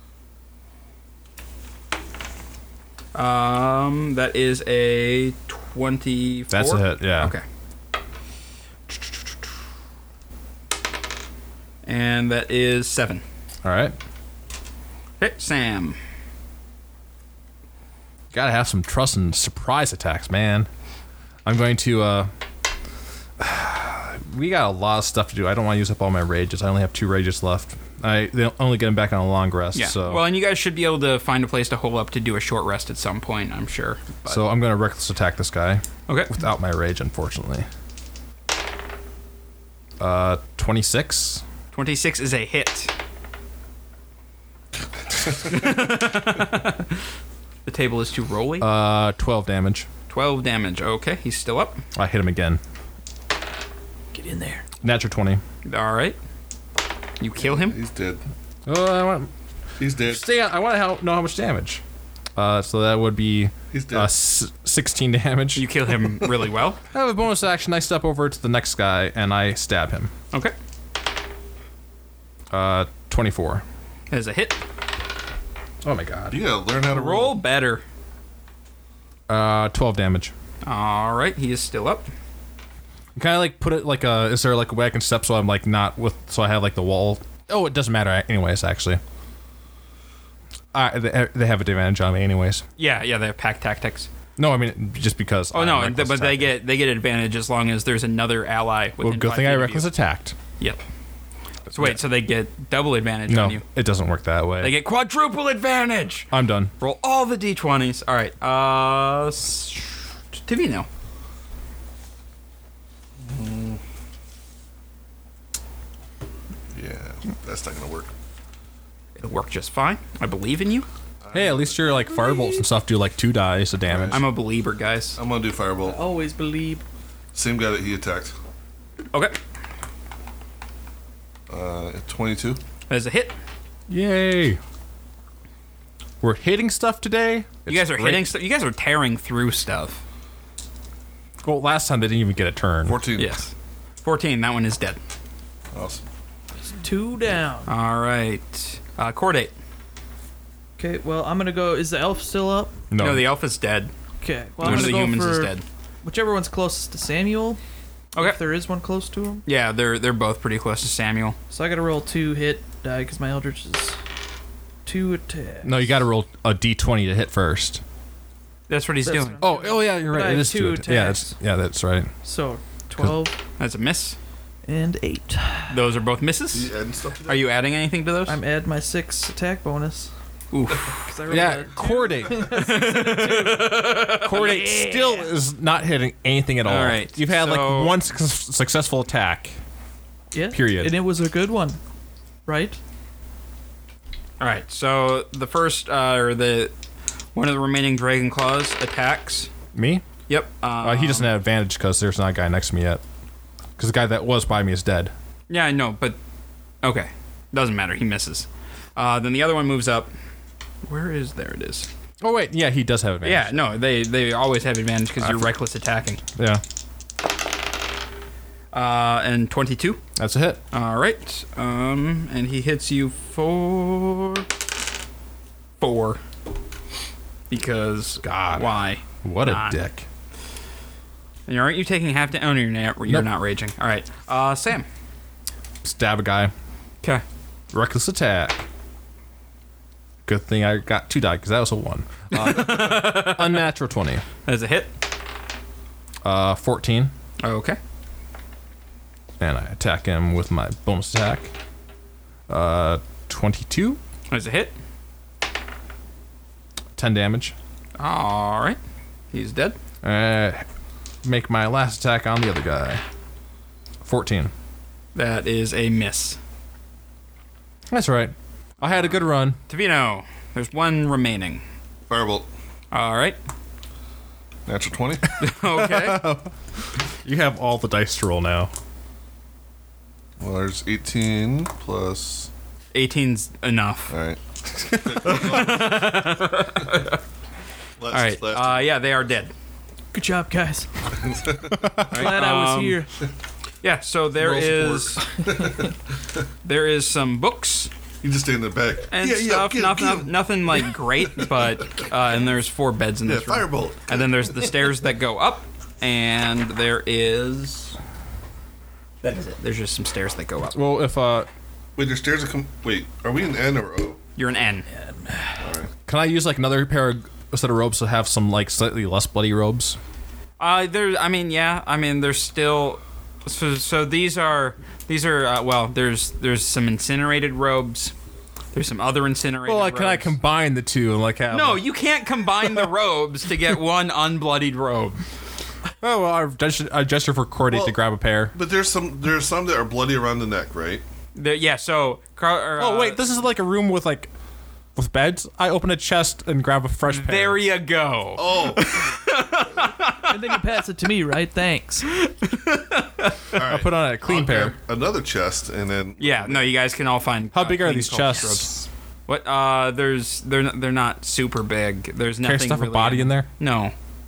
Um, that is a twenty-four. That's a hit, yeah. Okay. And that is seven. All right. Okay, Sam. Gotta have some trust and surprise attacks, man. I'm going to. uh We got a lot of stuff to do. I don't want to use up all my rages. I only have two rages left. I they only get them back on a long rest. Yeah. So Well, and you guys should be able to find a place to hole up to do a short rest at some point. I'm sure. But, so I'm gonna reckless attack this guy okay. without my rage, unfortunately. Uh, 26. 26 is a hit. the table is too rolly. Uh, 12 damage. 12 damage. Okay, he's still up. I hit him again. get in there. Natural 20. All right. You kill him. He's dead. Oh, I want. He's dead. Stay on. I want to know how much damage. Uh, so that would be He's dead. uh, s- 16 damage. You kill him really well. I have a bonus action. I step over to the next guy and I stab him. Okay. Uh, 24. There's a hit. Oh my god. You gotta learn how to Roll better. Uh, 12 damage. All right, he is still up. Kind of like put it like a. Is there like a way I can step so I'm like not with. So I have like the wall. Oh, it doesn't matter. Anyways, actually. Uh, they, they have advantage on me, anyways. Yeah, yeah, they have pack tactics. No, I mean, just because. Oh I'm no, and reckless th- but they attacking. get they get advantage as long as there's another ally within Well, good five thing I feet of reckless you. attacked. Yep. So wait, so they get double advantage No, on you. it doesn't work that way. They get quadruple advantage. I'm done. Roll all the d20s. All right. Uh, s- Tivino. Yeah, that's not gonna work. It'll work just fine. I believe in you. Hey, at least your like firebolts and stuff do like two dice of damage. I'm a believer, guys. I'm gonna do Firebolt. Always believe. Same guy that he attacked. Okay. Uh, 22. There's a hit. Yay! We're hitting stuff today. you guys are hitting stuff. You guys are tearing through stuff. Well, last time they didn't even get a turn. 14. Yes. 14. That one is dead. Awesome. It's two down. All right. Uh, Chordate. Okay, well, I'm gonna go. Is the elf still up? No, the elf is dead. Okay, one well, I'm of gonna the go humans for is dead. whichever one's closest to Samuel. Okay. If there is one close to him. yeah, they're they're both pretty close to Samuel. So I gotta roll two hit die because my eldritch is two attack. No, you got to roll a d20 to hit first. That's what he's That's doing. not- Oh, oh yeah, you're But I right. It have is two. two att- Yeah, that's, yeah, that's right. So twelve Oh, That's a miss. and eight. Those are both misses. You adding stuff to that? Are you adding anything to those? I'm add my six attack bonus. Oof. 'cause I rolled Yeah, a- chordate. chordate still is not hitting anything at all. All right, you've had so- like one suc- successful attack. yeah. period. And it was a good one, right? All right. So the first uh, or the one of the remaining dragon claws attacks. Me? Yep. Uh, he doesn't have advantage because there's not a guy next to me yet. Because the guy that was by me is dead. Yeah, I know, but okay, doesn't matter. He misses. Uh, then the other one moves up. Where is there? It is. Oh wait, yeah, he does have Yeah, advantage. no, they they always have advantage because you're reckless attacking. Yeah, yeah, Uh, and 22. that's a hit. All right. Um, and he hits you for four. Because God. why? What a Not. dick. And aren't you taking half to? Oh, no, you're not. You're Nope. not raging. All right. Uh, Sam. Stab a guy. Okay. Reckless attack. Good thing I got two die because that was a one. Uh, unnatural twenty. That's a hit. Uh, fourteen, Okay. and I attack him with my bonus attack. Uh, twenty-two. That's a hit. ten damage. All right. He's dead. Uh, make my last attack on the other guy. Fourteen. That is a miss. That's right. I had a good run. Tavino, there's one remaining. Firebolt. All right. Natural 20. Okay. You have all the dice to roll now. well, there's 18 plus. 18's enough. All right. All right. Uh, yeah, they are dead. Good job, guys. Glad I was um, here. Yeah, so there Moral is there is some books you just stay in the back. and yeah, stuff. yeah, nothing, get, get. nothing like great, but uh, and there's four beds in Yeah, this room. firebolt. And then there's the stairs that go up, and there is that is it. There's just some stairs that go up. Well, if uh, Wait, there's stairs that come. Wait, are we in N or O? You're an N. can I use like another pair of set of robes to have some like slightly less bloody robes? Uh, there. I mean, yeah. I mean, there's still. So, so these are these are uh, well. There's there's some incinerated robes. There's some other incinerated. Well, like, can I robes. combine the two and like have? No, like- you can't combine the robes to get one unbloodied robe. oh, well, I gesture, I gesture for Cordy to Well- grab a pair. But there's some there's some that are bloody around the neck, right? There, yeah. So. Car, or, Oh uh, wait, this is like a room with like with beds. I open a chest and grab a fresh pair. There you go. Oh, And then you pass it to me, right? Thanks. I put Oh, on a clean pair. another chest, and then Yeah. No, you guys can all find. How uh, big are clean these culture chests? robes. What? Uh, there's they're not, they're not super big. There's nothing. Carry stuff really a body in there. No.